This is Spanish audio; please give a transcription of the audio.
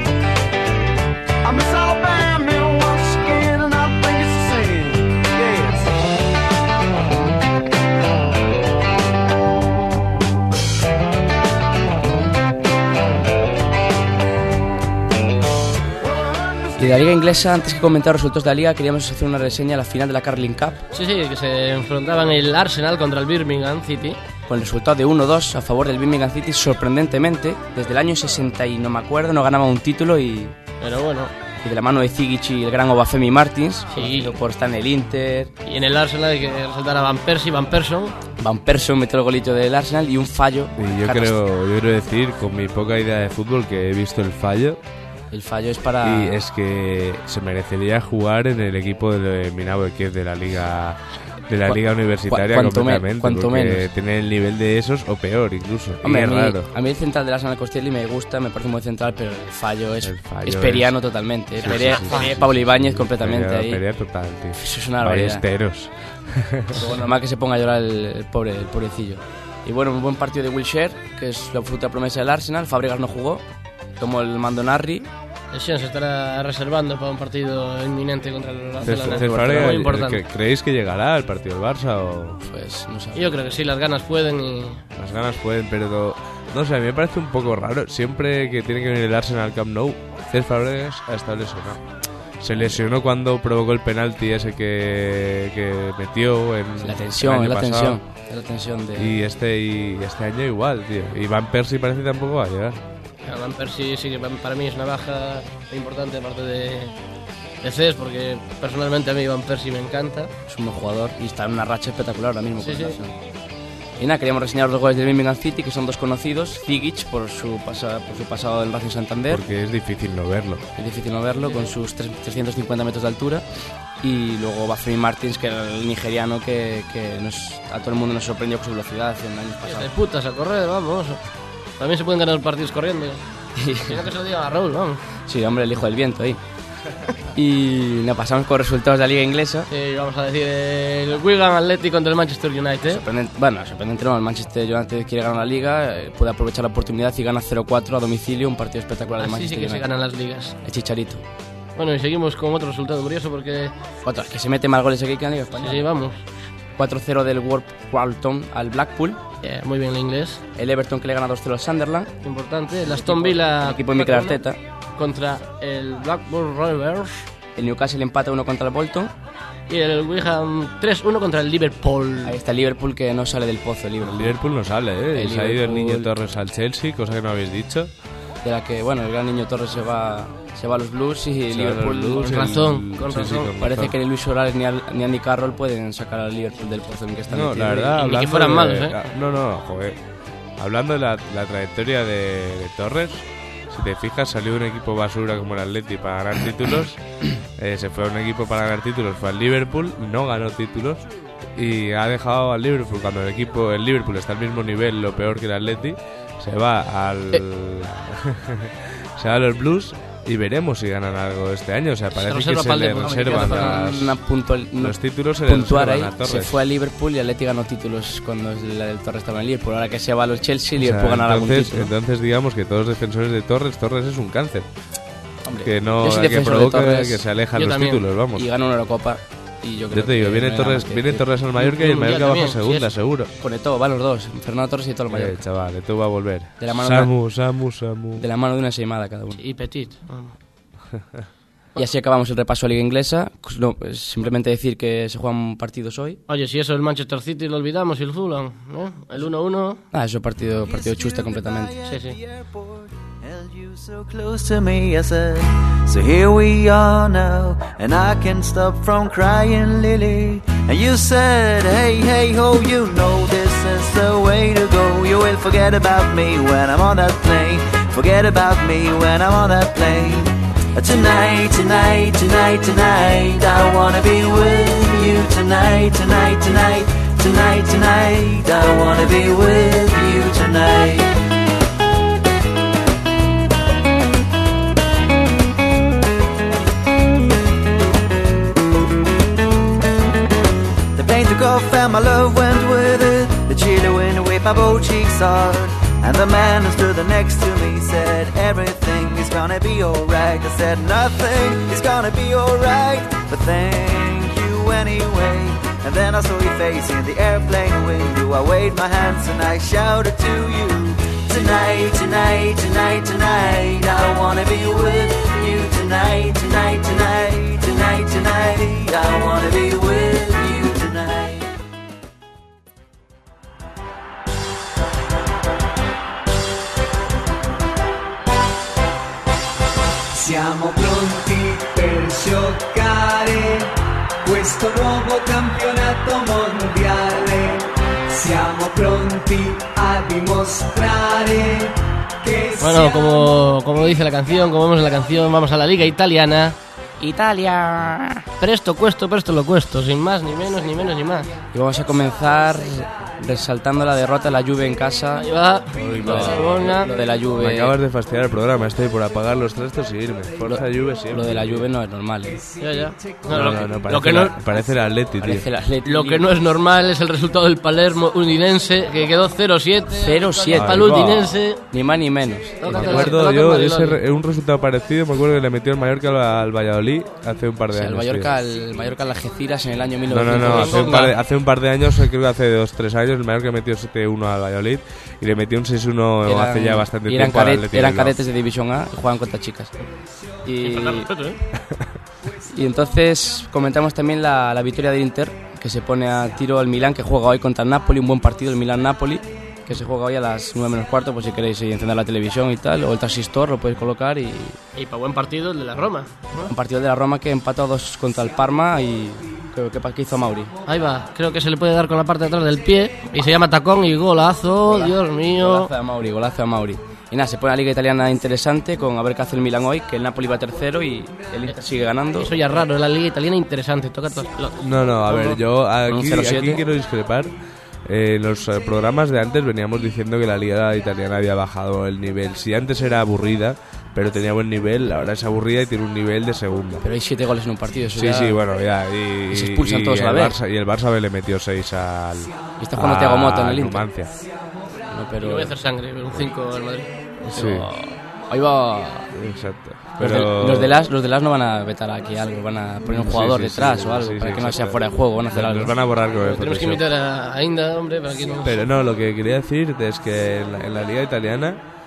I miss Alabama once again, and I think it's the same. Yes. Y de la liga inglesa, antes que comentar los resultados de la liga, queríamos hacer una reseña a la final de la Carling Cup sí, sí, que se enfrentaban el Arsenal contra el Birmingham City. con el resultado de 1-2 a favor del Birmingham City, sorprendentemente. Desde el año 60 y no me acuerdo, no ganaba un título y, Pero bueno, y de la mano de Zigic y el gran Obafemi Martins, Sí. conocido por estar en el Inter, y en el Arsenal hay que resaltar a Van Persie, Van Persson. Van Persie metió el golito del Arsenal y un fallo. Y yo creo, yo quiero decir, con mi poca idea de fútbol, que he visto el fallo, El fallo es para... y es que se merecería jugar en el equipo de Minabo que es de la liga de la Cu- liga cu- universitaria cuanto me- completamente, cuanto porque menos. tiene el nivel de esos o peor incluso. Y Hombre, a es mí, raro. a mí el central de la Sana Costelli me gusta, me parece muy central, pero el fallo es, El fallo es periano es- totalmente. Sí, Perea- sí, sí, Perea sí, Pablo sí, Ibáñez sí, completamente pelea- ahí. pelea total, tío. Eso es una barbaridad. Ballesteros. Luego, normal que se ponga a llorar el, el pobre, el pobrecillo. Y bueno, un buen partido de Wilshere, que es la fruta promesa del Arsenal. Fabregas no jugó, tomó el mando Narri. El Sion se estará reservando para un partido inminente contra el Cesc- Arsenal. Cesc Fabregas, Muy importante. ¿cre- ¿creéis que llegará al partido del Barça o Pues no sé. Yo creo que sí, las ganas pueden y las ganas pueden, pero no sé, a mí me parece un poco raro. Siempre que tiene que venir el Arsenal al Camp Nou, Cesc Fabregas ha estado lesionado. Se lesionó cuando provocó el penalti ese que, que metió en La el tensión, año es la pasado. tensión. Es la tensión de. Y este, y este año igual, tío. Y Van Persie parece que tampoco va a llegar. A Van Persie sí que pa- para mí es una baja importante aparte de, de Cés, porque personalmente a mí Van Persie me encanta. Es un buen jugador y está en una racha espectacular ahora mismo. Sí, con el sí. Arsenal. Y nada, queríamos reseñar los dos goles del Birmingham City, que son dos conocidos. Zigic por su, pasa- por su pasado en Racing Santander. Porque es difícil no verlo. Es difícil no verlo, con sus tres- 350 metros de altura. Y luego Bafemi Martins, que era el nigeriano que, que nos- a todo el mundo nos sorprendió con su velocidad en años De pasados. putas a correr, vamos. También se pueden ganar partidos corriendo. Si no que se lo diga a Raúl, vamos. Sí, hombre, el hijo del viento ahí. Y nos pasamos con resultados de la liga inglesa. Sí, vamos a decir el Wigan Athletic contra el Manchester United. Sorprenden- bueno, sorprendente no, el Manchester United quiere ganar la liga, eh, puede aprovechar la oportunidad y gana 0-4 a domicilio, un partido espectacular de Así Ah, sí Manchester que se United. ganan las ligas. El Chicharito. Bueno, y seguimos con otro resultado curioso porque Otro, es que se mete más goles aquí que en la liga sí, española. sí, vamos. 4-0 del Wolverhampton al Blackpool, Yeah, Eh, muy bien el inglés, el Everton que le gana 2-0 al Sunderland, importante. El Aston Villa el equipo de Mikel Blackburn Arteta, contra el Blackburn Rovers el Newcastle empata 1 contra el Bolton, y el Wigan 3-1 contra el Liverpool. ahí está el Liverpool que no sale del pozo, el El Liverpool, Liverpool no sale, ¿eh? El Se ha ido el niño Liverpool. Torres al Chelsea, cosa que no habéis dicho. de la que, bueno, el gran niño Torres se va, se va a los Blues Se y el va a los Liverpool... Blues, con razón, con sí, sí, razón. Parece razón. que ni Luis Suárez ni, al- ni Andy Carroll pueden sacar al Liverpool del pozo en que están No, metido. la verdad, ni que hablando fueran de- malos, ¿eh? No, no, joder. Hablando de la, la trayectoria de, de Torres, si te fijas, salió un equipo basura como el Atleti para ganar títulos. eh, se fue a un equipo para ganar títulos, fue al Liverpool, no ganó títulos. Y ha dejado al Liverpool, cuando el equipo, el Liverpool está al mismo nivel, lo peor que el Atleti, se va al. Eh. se va a los Blues y veremos si ganan algo este año. O sea, parece que reserva se pa'l le Liverpool. reservan Para las- Una puntual- una- los títulos, se le puntuar reservan ahí. a Torres. Se fue a Liverpool y Atleti ganó títulos cuando la del Torres estaba en Liverpool. Ahora que se va a los Chelsea, O sea, Liverpool ganará algún entonces, título. entonces digamos que todos los defensores de Torres, Torres es un cáncer. Hombre, Que no yo soy que defensor de provoca Torres que se alejan Yo los también. títulos, vamos. y gana una Eurocopa. Y yo, creo Yo te digo, que viene no hay nada Torres, más que viene decir. Torres al Mallorca y el Mm, Mallorca ya baja también, sí, segunda, es- seguro. Con Eto'o, van los dos. Fernando Torres y todo el Eh, Mallorca. chaval, tú va a volver. De la mano Samu, Samu, Samu. De la mano de una seimada cada uno. Y Petit. Y así acabamos el repaso a Liga Inglesa. Pues no, pues simplemente decir que se juegan partidos hoy. Oye, si eso el Manchester City lo olvidamos y el Fulham, ¿no? El 1-1. Ah, eso partido, partido chusta completamente. Sí, sí. Held you so close to me, I said. So here we are now, and I can't stop from crying, Lily. And you said, Hey, hey, ho, you know this is the way to go. You will forget about me when I'm on that plane. Forget about me when I'm on that plane. Tonight, tonight, tonight, tonight, I wanna be with you. Tonight, tonight, tonight, tonight, tonight, I wanna be with you tonight. The plane took off and my love went with it. The chilly wind whipped my both cheeks hard. And the man who stood next to me said, Everything is gonna be alright. I said, Nothing is gonna be alright. But thank you anyway. And then I saw your face in the airplane window. I waved my hands and I shouted to you. Tonight, tonight, tonight, tonight, I wanna be with you. Tonight, tonight, tonight, tonight, tonight, I wanna be with you tonight. Siamo pronti per giocare questo nuovo campionato mondiale. Siamo pronti a dimostrare che Bueno, siamo como, como dice la canción, como vemos en la canción, vamos a la liga italiana. Italia. Presto, cuesto, presto, lo cuesto. Sin más, ni menos, ni menos, ni más. Y vamos a comenzar resaltando la derrota de la Juve en casa. Ahí va. Lo de- Barcelona. lo de la Juve. Me acabas de fastidiar el programa, estoy por apagar los trastos y irme. Forza Juve siempre. Lo de la Juve no es normal. eh. Ya, ya. No, No, lo, no, que, no, lo parece, que la- no, parece el Atleti, tío. Parece el Atleti. lo que no es normal es el resultado del Palermo Udinense, que quedó 0-7. 0-7. Para el Ahí va. Udinense. Ni más ni menos. Toca Me que- acuerdo toca que yo, Madrid, ese Loli. re- un resultado parecido, me acuerdo que le metió el Mallorca al, al Valladolid hace un par O de sea, años. el tío. Mallorca, el Mallorca a las Algeciras en el año No, no, 1900. no, hace un, par de, hace un par de años, creo que hace 2-3 años, el Mallorca metió 7-1 al Valladolid y le metió un 6-1 Eran- hace ya bastante eran tiempo al cadet- Athletic eran de Bilbao. cadetes de División A y jugaban contra chicas. Y, y entonces comentamos también la, la victoria del Inter, que se pone a tiro al Milán, que juega hoy contra el Napoli, un buen partido el Milán-Napoli, que se juega hoy a las 9 menos cuarto, por si queréis eh, encender la televisión y tal, o el transistor lo podéis colocar y Y para buen partido el de la Roma. ¿no? un partido de la Roma que empató a dos contra el Parma y creo que que hizo Mauri. Ahí va. Creo que se le puede dar con la parte de atrás del pie. Y se llama tacón y golazo. Dios mío. Golazo de Mauri, golazo de Mauri. Y nada, se pone la liga italiana interesante con a ver qué hace el Milan hoy, que el Napoli va tercero y el Inter sigue ganando. Eso ya es raro. La liga italiana interesante. Toca to- lo- No, no, a ver, yo aquí, 0-7. aquí quiero discrepar. Eh, en los eh, programas de antes veníamos diciendo que la liga italiana había bajado el nivel. Si antes era aburrida, pero tenía buen nivel. Ahora es aburrida y tiene un nivel de segunda. Pero hay siete goles en un partido, eso Sí, ya- sí, bueno, ya. Y, Y se expulsan todos a la el vez. Barça- y el Barça B le metió 6 al. Y está jugando Thiago Motta en el a Inter. Numancia. No, Yo pero voy a hacer sangre, un 5 al Madrid. Sí, ahí va... exacto. Los de- Pero- Los, de las, los de las no van a vetar aquí algo, van a poner un Sí, jugador sí, sí, detrás sí, o algo sí, para sí, que no sea exacto. fuera de juego, van a hacer algo. Nos van a borrar con el Tenemos que Photoshop. invitar a a Inda, hombre, para que no... Pero no, lo que quería decir es que en la, en la liga italiana